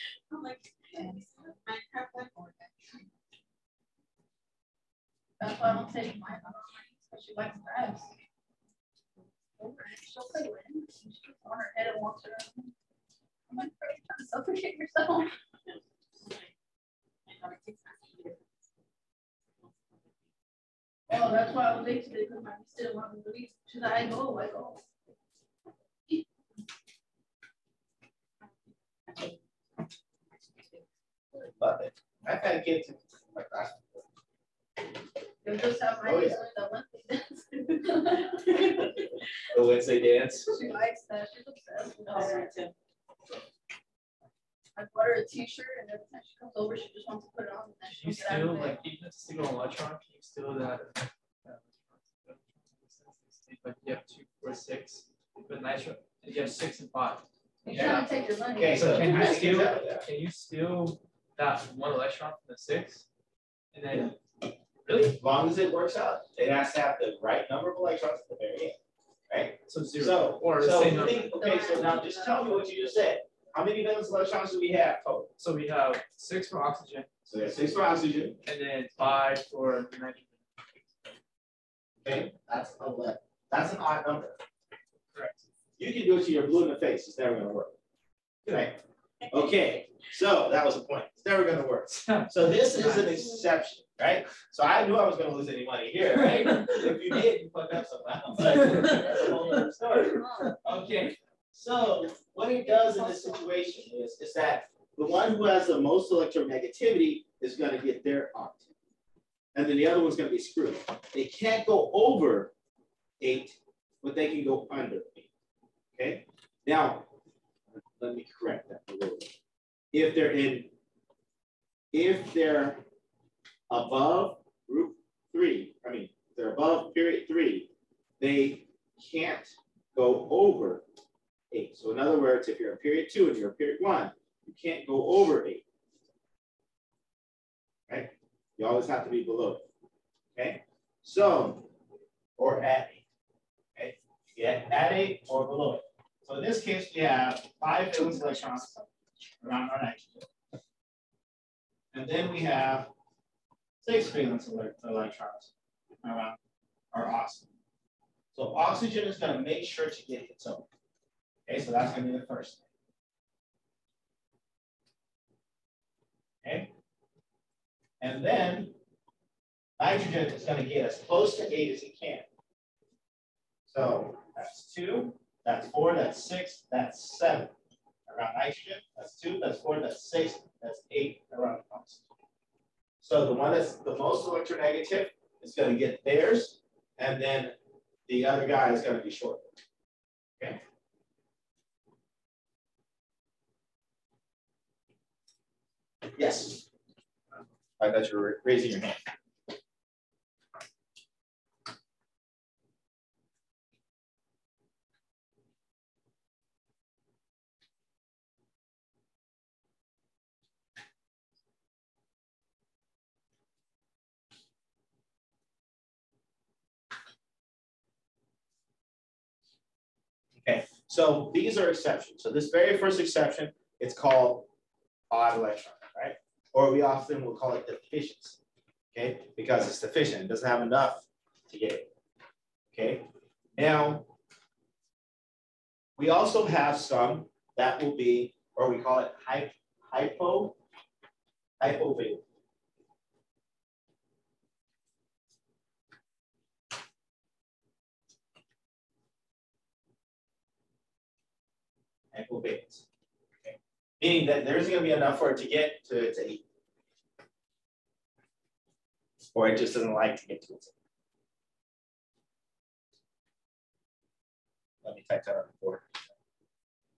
I'm like That's why I don't take like, because she likes grass. She'll play wind, she's on her head and walks around. I'm like, are trying to suffocate yourself? Oh, that's why I was late today, because my niece didn't want to leave, she's like, I go, I go. Love it. I've had kids in my class. You'll just have my Oh, niece yeah. doing the one thing. The Wednesday dance. She likes that, she's obsessed with Oh, that. too. I bought her a t-shirt and every time she comes over, she just wants to put it on and then Can you she'll get out still of it. like even if it's single electron, can you still that? Like you have two, four, six, but nitro, you have six and five. You're trying to take your money. Okay, So so can you can steal, tell that. can you steal that one electron from the six? And then, really? As long as it works out, it has to have the right number of electrons at the very end, right? So zero, So, or the so same number. think, okay, so now just tell me what you just said. How many valence electrons do we have total? So we have six for oxygen So there's six for oxygen, and then five for nitrogen. okay? That's a le- that's an odd number. Correct. You can do it to your blue in the face, it's never gonna work. Right? Okay, so that was the point. It's never gonna work. So this is an exception. right? So I knew I was gonna lose any money here, right? If you did, you fucked up something else. That's a whole other story. Okay, so what it does in this situation is, is that the one who has the most electronegativity is gonna get their octet. And then the other one's gonna be screwed. They can't go over eight, but they can go under eight. Okay, now, let me correct that a little bit. If they're in, if they're above group three, I mean, they're above period three, they can't go over eight. So in other words, if you're in period two and you're in period one, you can't go over eight. Right? You always have to be below it. Okay? So, or at eight. Okay? Yeah, at eight or below it. So in this case, we have five valence electrons around our nitrogen. And then we have six valence electrons around our oxygen. So oxygen is going to make sure to get its own. Okay, so that's going to be the first thing. Okay. And then nitrogen is going to get as close to eight as it can. So that's two, that's four, that's six, that's seven around nitrogen. That's two, that's four, that's six, that's eight around oxygen. So the one that's the most electronegative is going to get theirs, and then the other guy is going to be short. Okay. Yes. I thought you were raising your hand. Okay, so these are exceptions. So this very first exception, it's called odd electron, right? Or we often will call it deficiency, okay? Because it's deficient, it doesn't have enough to get it, okay? Now, we also have some that will be, or we call it hypo, hypovalent. Hypovalence. Okay. Meaning that there isn't going to be enough for it to get to its eight. Or it just doesn't like to get to its eight. Let me type that on the board.